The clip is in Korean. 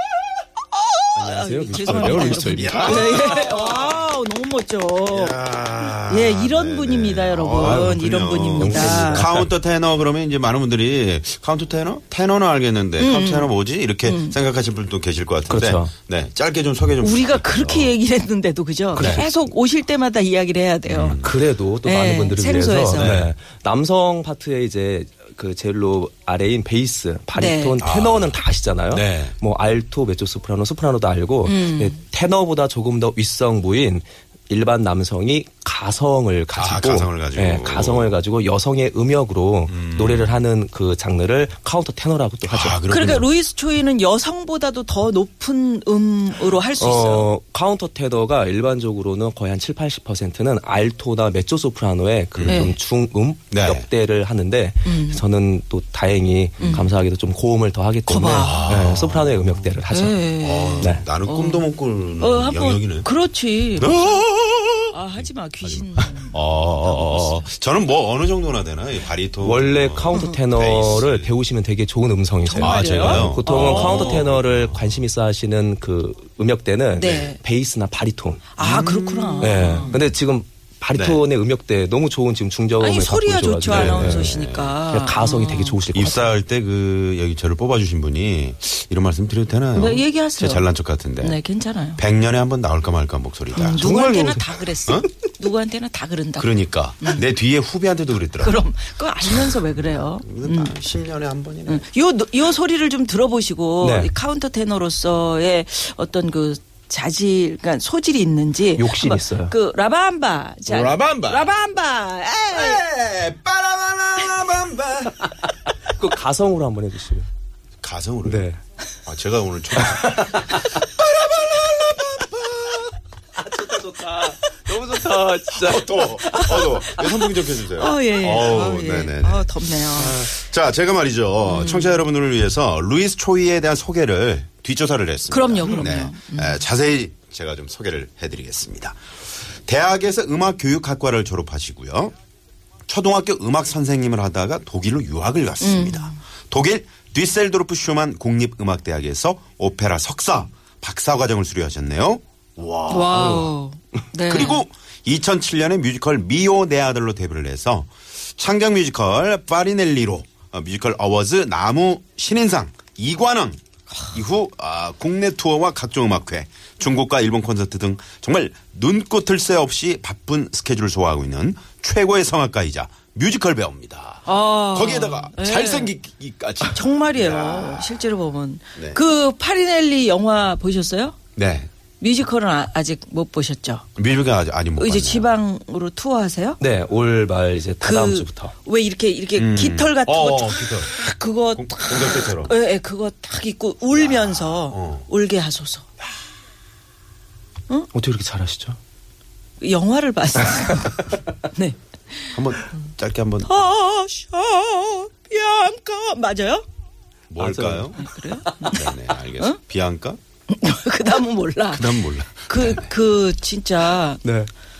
안녕하세요. 아, 뮤지컬 죄송합니다. 배우 로이스 초이입니다. 야. 예, 예. 와우, 너무 멋져. 야. 예, 이런 네네. 분입니다, 여러분. 아, 그렇군요. 음. 이런 분입니다. 카운터 테너 그러면 이제 많은 분들이 카운터 테너? 테너는 알겠는데 음. 카운터 테너 뭐지? 이렇게 생각하실 분도 계실 것 같은데. 그렇죠. 네, 짧게 좀 소개 좀. 우리가 부탁드릴게요. 그렇게 얘기를 했는데도 그죠? 계속 오실 때마다 이야기를 해야 돼요. 음. 음, 그래도 또 네, 많은 분들을 위해서 생소해서. 네, 남성 파트에 이제 그 제일로 아래인 베이스, 네. 바리톤, 테너는 다 아시잖아요. 네. 뭐 알토, 메조 소프라노, 소프라노도 알고 음. 네, 테너보다 조금 더 윗성부인 일반 남성이 가성을 가지고, 아, 가성을 가지고. 네, 가성을 가지고 여성의 음역으로 노래를 하는 그 장르를 카운터 테너라고 또 하죠. 아, 그렇군요. 그러니까 루이스 초이는 여성보다도 더 높은 음으로 할 수 있어요. 어, 카운터 테더가 일반적으로는 거의 한 7, 80%는 알토나 메조 소프라노의 그 좀 네. 음. 중음 네. 역대를 하는데 저는 또 다행히 감사하게도 좀 고음을 더 하기 때문에 네, 소프라노의 음역대를 하죠. 어, 네. 나는 꿈도 못 꾸는 어, 한번 영역이네. 그렇지. 네? 아, 하지 마. 귀신. 어, 어, 어, 어. 저는 뭐 어느 정도나 되나? 이 바리톤. 원래 어, 음. 카운터 테너를 베이스. 배우시면 되게 좋은 음성이세요. 네, 아, 제가요? 보통은 어. 카운터 테너를 관심 있어 하시는 그 음역대는 네. 베이스나 바리톤. 아, 그렇구나. 네. 근데 지금 바리톤의 음역대 너무 좋은 지금 중저음을 아니, 갖고 소리야 계셔가지고. 좋죠. 네, 네. 아나운서시니까. 그냥 가성이 되게 좋으실 것 같아요. 입사할 때 그 여기 저를 뽑아주신 분이 이런 말씀 드려도 되나요? 네, 얘기하세요. 제 잘난 척 같은데. 네, 괜찮아요. 100년에 한 번 나올까 말까 목소리다. 누구한테나 다 그랬어. 누구한테나 다 그런다고. 아, 그러니까 내 뒤에 후배한테도 그랬더라고. 음. 그럼 음. 그거 알면서 왜 그래요? 이건 다 10년에 한 번이네. 요, 노- 요 소리를 좀 들어보시고 네. 이 카운터 테너로서의 어떤 그 자질, 그러니까 소질이 있는지 욕심이 한번 있어요. 그 라바암바, 자, 라밤바. 라바암바, 에이. 네, 빠라바라밤바. 그 가성으로 한번 해주시면. 가성으로. 네. 아 제가 오늘 좀 너무 좋다, 진짜. 또, 어, 또, 예, 선풍기 좀 켜주세요. 어, 예, 예. 어우, 어, 예. 네네. 어, 덥네요. 자, 제가 말이죠. 음. 청취자 여러분들을 위해서 루이스 초이에 대한 소개를 뒷조사를 했습니다. 네. 그럼요, 그럼요. 음. 에, 자세히 제가 좀 소개를 해드리겠습니다. 대학에서 음악교육학과를 졸업하시고요. 초등학교 음악 선생님을 하다가 독일로 유학을 갔습니다. 음. 독일 뒤셀도르프 슈만 국립음악대학에서 오페라 석사, 박사 과정을 수료하셨네요. 와. 와우. 네. 아, 그리고 2007년에 뮤지컬 미오 내 아들로 데뷔를 해서 창작 뮤지컬 파리넬리로 어, 뮤지컬 어워즈 나무 신인상 이관왕 이후 아, 국내 투어와 각종 음악회 중국과 일본 콘서트 등 정말 눈꽃을 새 없이 바쁜 스케줄을 소화하고 있는 최고의 성악가이자 뮤지컬 배우입니다. 아. 거기에다가 네. 아, 잘생기기까지 정말이에요. 실제로 보면 네. 그 파리넬리 영화 보셨어요? 네. 뮤지컬은 아, 직못 보셨죠? 뮤지컬 아직 아직 못 어, 이제 봤네요. 지방으로 투어하세요? 네, 올말 이제 그 다다음 주부터. 왜 이렇게 이렇게 깃털 같은 어, 거 어, 쫙 깃털. 그거 공- 탁 공격대처럼. 예, 예, 그거 탁 입고 울면서 어. 울게 하소서. 어떻게 그렇게 잘하시죠? 영화를 봤어요. 네. 한번 짧게 한번 어, 아샤 비앙카 맞아요? 뭘까요? 아, 그래요? 네네 알겠어. 요 비앙카? 그다음은 몰라. 난 몰라. 네. 그, 그, 진짜, 네.